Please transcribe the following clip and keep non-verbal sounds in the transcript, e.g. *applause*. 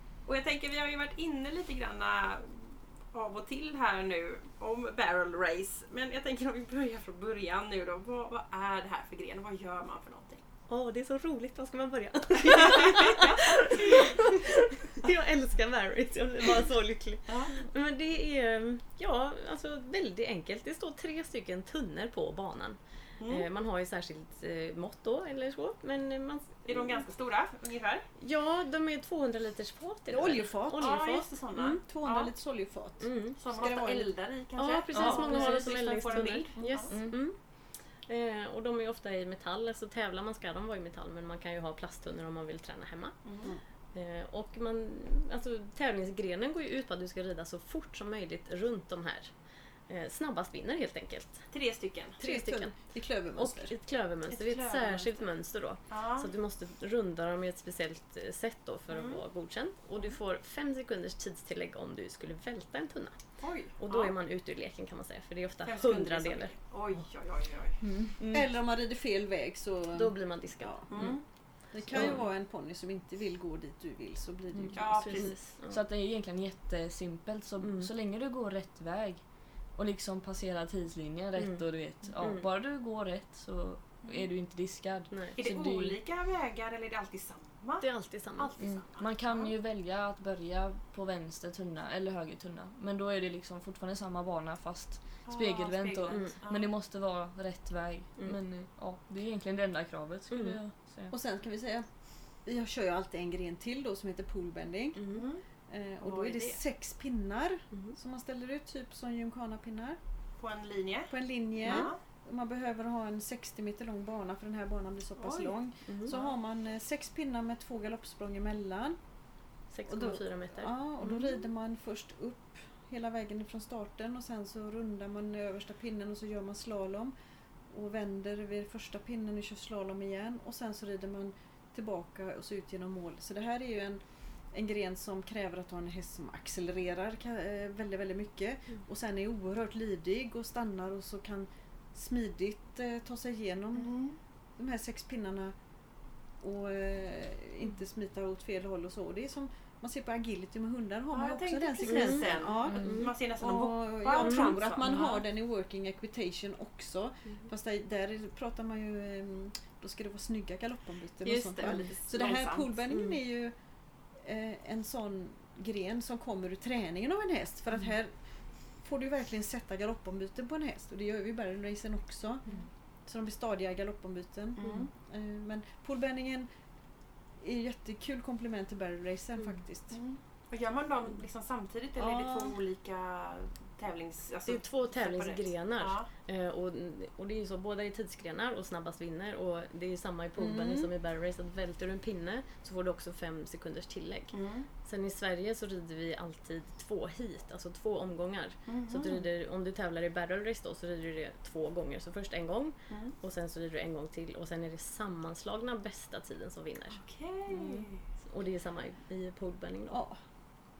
Och jag tänker vi har ju varit inne lite grann av och till här nu om barrel race. Men jag tänker om vi börjar från början nu då. Vad, vad är det här för gren? Vad gör man för någonting? Åh, det är så roligt. Var ska man börja? *laughs* jag älskar Marys. Jag blir bara så lycklig. Men det är ja, alltså väldigt enkelt. Det står tre stycken tunnor på banan. Mm. Eh, Man har ju särskilt eh, mått då eller så. Men eh, man, Är de ganska stora ungefär? Ja, de är 200 liters fat. är det väl? Oljefat. Oljefat. Ja, just det, sådana. Mm. 200 Ja. liters oljefat. Mm. Som man ofta eldar i kanske? Ja, precis. Ja, många har det som eldningstunnor. Yes. Mm. Eh, och de är ofta i metall, alltså tävlar man ska de vara i metall men man kan ju ha plasttunnor om man vill träna hemma. Mm. Eh, och man, alltså, tävlingsgrenen går ju ut på att du ska rida så fort som möjligt runt de här. Eh, snabbast vinner helt enkelt. Tre stycken. Tre stycken. I Och klövermönster. ett klövermönster, Ett det är ett särskilt mönster då. Ja. Så du måste runda dem i ett speciellt eh, sätt då för Mm. att vara godkänd. Och du får fem sekunders tidstillägg om du skulle välta en tunna. Oj. Och då ja. är man ute ur leken kan man säga för det är ofta hundradelar. Oj, oj, oj. oj. Mm. Eller om man rider fel väg så... Då blir man diskad. Ja. Mm. Det kan ju Ja. vara en ponny som inte vill gå dit du vill så blir det ju Mm. Ja, precis. Så att det är egentligen jättesimpelt. Så, Mm. så länge du går rätt väg och liksom passerar tidslinjen rätt Mm. och du vet, ja, Mm. bara du går rätt så är du inte diskad. Nej. Är det det- olika vägar eller är det alltid samma? Det är alltid samma. Alltid Mm. samma. Man kan Ja. ju välja att börja på vänster tunna eller höger tunna. Men då är det liksom fortfarande samma bana fast Ja, spegelvänt då. Mm. Men det måste vara rätt väg. Mm. Men eh, ja, det är egentligen det enda kravet skulle Mm. jag säga. Och sen kan vi säga, jag kör ju alltid en gren till då som heter poolbending. Eh, och då är är det sex pinnar Mm. som man ställer ut, typ som gymkhana-pinnar. På en linje? På en linje. Ja. Man behöver ha en 60 meter lång bana för den här banan blir så pass Oj. lång. Mm. Så har man eh, sex pinnar med två galoppsprång emellan. 6,4 meter. Ja, och då Mm. rider man först upp hela vägen från starten och sen så rundar man översta pinnen och så gör man slalom och vänder vid första pinnen och kör slalom igen och sen så rider man tillbaka och så ut genom mål. Så det här är ju en, en gren som kräver att har en häst som accelererar eh, väldigt, väldigt mycket Mm. och sen är oerhört lydig och stannar och så kan smidigt eh, ta sig igenom Mm. de här sex pinnarna och eh, inte smita åt fel håll och så. Och det är som man ser på agility med hundar har Ja, man också den sekvensen. sen. Ja. Mm. Man ser nästan. Och Ja, jag tror transform, att man har den i working equitation också. Mm. Fast där, där pratar man ju, eh, då ska det vara snygga galoppombyten och sånt. det, Så det här poolbendingen Mm. är ju en sån gren som kommer ur träningen av en häst. För att här får du verkligen sätta galoppombyten på en häst. Och det gör vi i barrelracen också. Så de blir stadiga galoppombyten. Mm. Eh, men poolbendingen är ett jättekul komplement till barrelracen Mm. faktiskt. Mm. Och gör man dem liksom samtidigt eller är det Ja. två olika tävlings... Alltså, Det är två tävlingsgrenar. Ja. Eh, och, och det är ju så, båda är tidsgrenar och snabbast vinner. Och det är samma i poolbending Mm. som i barrel race. Att välter du en pinne så får du också fem sekunders tillägg. Mm. Sen i Sverige så rider vi alltid två hit, alltså två omgångar. Så att du rider, om du tävlar i barrel race då så rider du det två gånger. Så först en gång Mm. och sen så rider du en gång till och sen är det sammanslagna bästa tiden som vinner. Okej. Mm. Och det är samma i, poolbending då. Ja,